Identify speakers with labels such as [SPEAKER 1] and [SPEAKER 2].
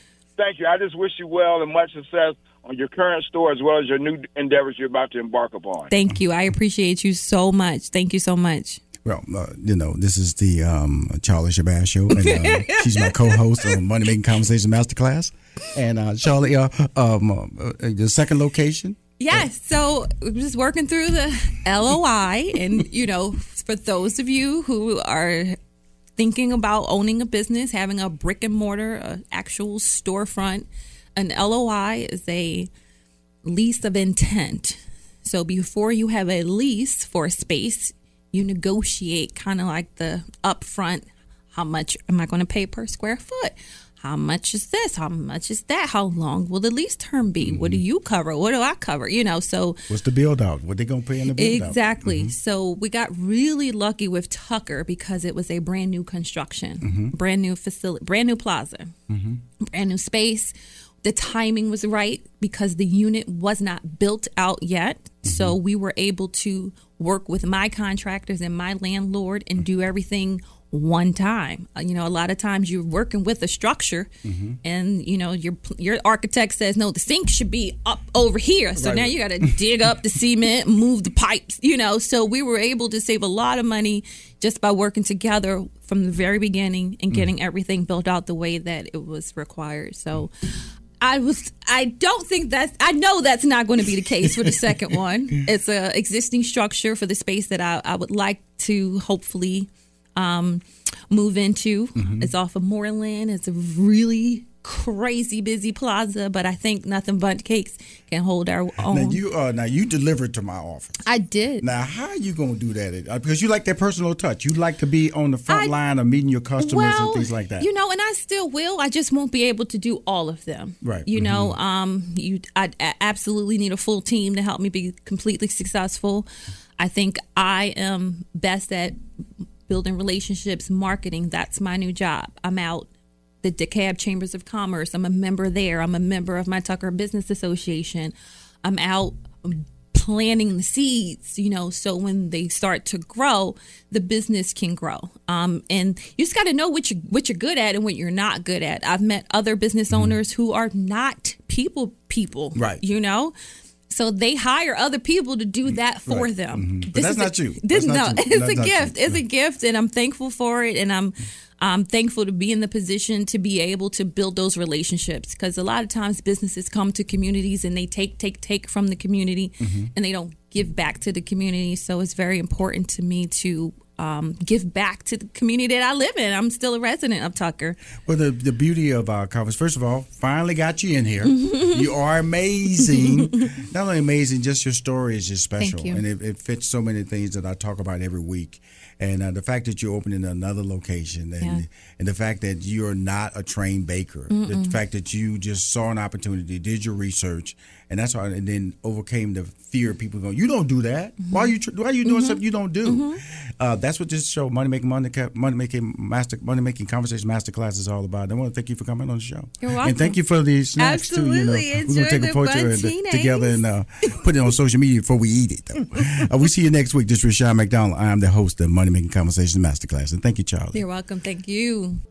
[SPEAKER 1] Thank you. I just wish you well and much success on your current store as well as your new endeavors you're about to embark upon.
[SPEAKER 2] Thank you. I appreciate you so much. Thank you so much.
[SPEAKER 3] Well, uh, you know, this is the um, Charlie Shabazz show, and uh, she's my co-host on Money Making Conversation Masterclass. And uh, Charlie, uh, um, uh, the second location.
[SPEAKER 2] Yes. So we're just working through the LOI. And, you know, for those of you who are thinking about owning a business, having a brick and mortar, an actual storefront, an LOI is a lease of intent. So before you have a lease for a space, you negotiate kind of like the upfront how much am I going to pay per square foot? How much is this? How much is that? How long will the lease term be? What do you cover? What do I cover? You know, so
[SPEAKER 3] What's the build out? What they gonna pay in the build out?
[SPEAKER 2] Exactly. So we got really lucky with Tucker because it was a brand new construction,
[SPEAKER 3] Mhm.
[SPEAKER 2] brand new facility, brand new plaza,
[SPEAKER 3] Mm-hmm.
[SPEAKER 2] brand new space. The timing was right because the unit was not built out yet. So we were able to work with my contractors and my landlord and do everything one time. Uh, You know, a lot of times you're working with a structure and you know your your architect says no the sink should be up over here so
[SPEAKER 4] Right.
[SPEAKER 2] now you got to dig up the cement move the pipes you know so we were able to save a lot of money just by working together from the very beginning and getting everything built out the way that it was required so I was I don't think that's I know that's not going to be the case for the second one. It's a existing structure for the space that I, I would like to hopefully um, move into.
[SPEAKER 3] Mhm.
[SPEAKER 2] It's off of Moreland. It's a really crazy busy plaza, but I think Nothing Bundt Cakes can hold our
[SPEAKER 3] Now
[SPEAKER 2] own.
[SPEAKER 3] you uh, now you delivered to my office.
[SPEAKER 2] I did.
[SPEAKER 3] Now how are you gonna do that? Uh, Because you like that personal touch. You like to be on the front
[SPEAKER 2] I-
[SPEAKER 3] line of meeting your customers
[SPEAKER 2] well,
[SPEAKER 3] and things like that.
[SPEAKER 2] You know, and I still will. I just won't be able to do all of them.
[SPEAKER 3] Right.
[SPEAKER 2] You know, um, you I, I absolutely need a full team to help me be completely successful. I think I am best at building relationships, marketing. That's my new job. I'm out the DeKalb Chambers of Commerce. I'm a member there. I'm a member of my Tucker Business Association. I'm out planting the seeds, you know, so when they start to grow, the business can grow. Um, and you just got to know what you what you're good at and what you're not good at. I've met other business owners who are not people people,
[SPEAKER 3] Right.
[SPEAKER 2] You know. So they hire other people to do that for
[SPEAKER 3] Right.
[SPEAKER 2] them.
[SPEAKER 3] Mhm. But that's
[SPEAKER 2] is
[SPEAKER 3] not
[SPEAKER 2] a,
[SPEAKER 3] you.
[SPEAKER 2] This
[SPEAKER 3] That's not
[SPEAKER 2] no,
[SPEAKER 3] you.
[SPEAKER 2] it's a
[SPEAKER 3] not you.
[SPEAKER 2] gift. It's a gift, and I'm thankful for it. And I'm I'm thankful to be in the position to be able to build those relationships because a lot of times businesses come to communities and they take take take from the community
[SPEAKER 3] Mhm.
[SPEAKER 2] and they don't give back to the community. So it's very important to me to um, give back to the community that I live in. I'm still a resident of Tucker.
[SPEAKER 3] Well, the, the beauty of our conference, first of all, finally got you in here. you are amazing. Not only amazing, just your story is just special.
[SPEAKER 2] Thank you.
[SPEAKER 3] And it, it fits so many things that I talk about every week. And uh, the fact that you're opening another location and,
[SPEAKER 2] Yeah.
[SPEAKER 3] and the fact that you're not a trained baker, the
[SPEAKER 2] Mm-mm.
[SPEAKER 3] fact that you just saw an opportunity, did your research, and that's why, and then overcame the fear of people going, you don't do that. Why are you, why are you doing
[SPEAKER 2] Mhm.
[SPEAKER 3] something you don't do? Uh, that's what this show, Money Making Money, Money Making Master, Money Making Conversation Masterclass is all about. and I want to thank you for coming on the show.
[SPEAKER 2] You're welcome.
[SPEAKER 3] And thank you for the snacks too. You know,
[SPEAKER 2] Absolutely.
[SPEAKER 3] we're gonna take a photo and,
[SPEAKER 2] Bundtini
[SPEAKER 3] together and uh, put it on social media before we eat it. Though. uh, we see you next week. This is Rushion McDonald. I am the host of Money Making Conversation Masterclass, and thank you, Charlie.
[SPEAKER 2] You're welcome. Thank you.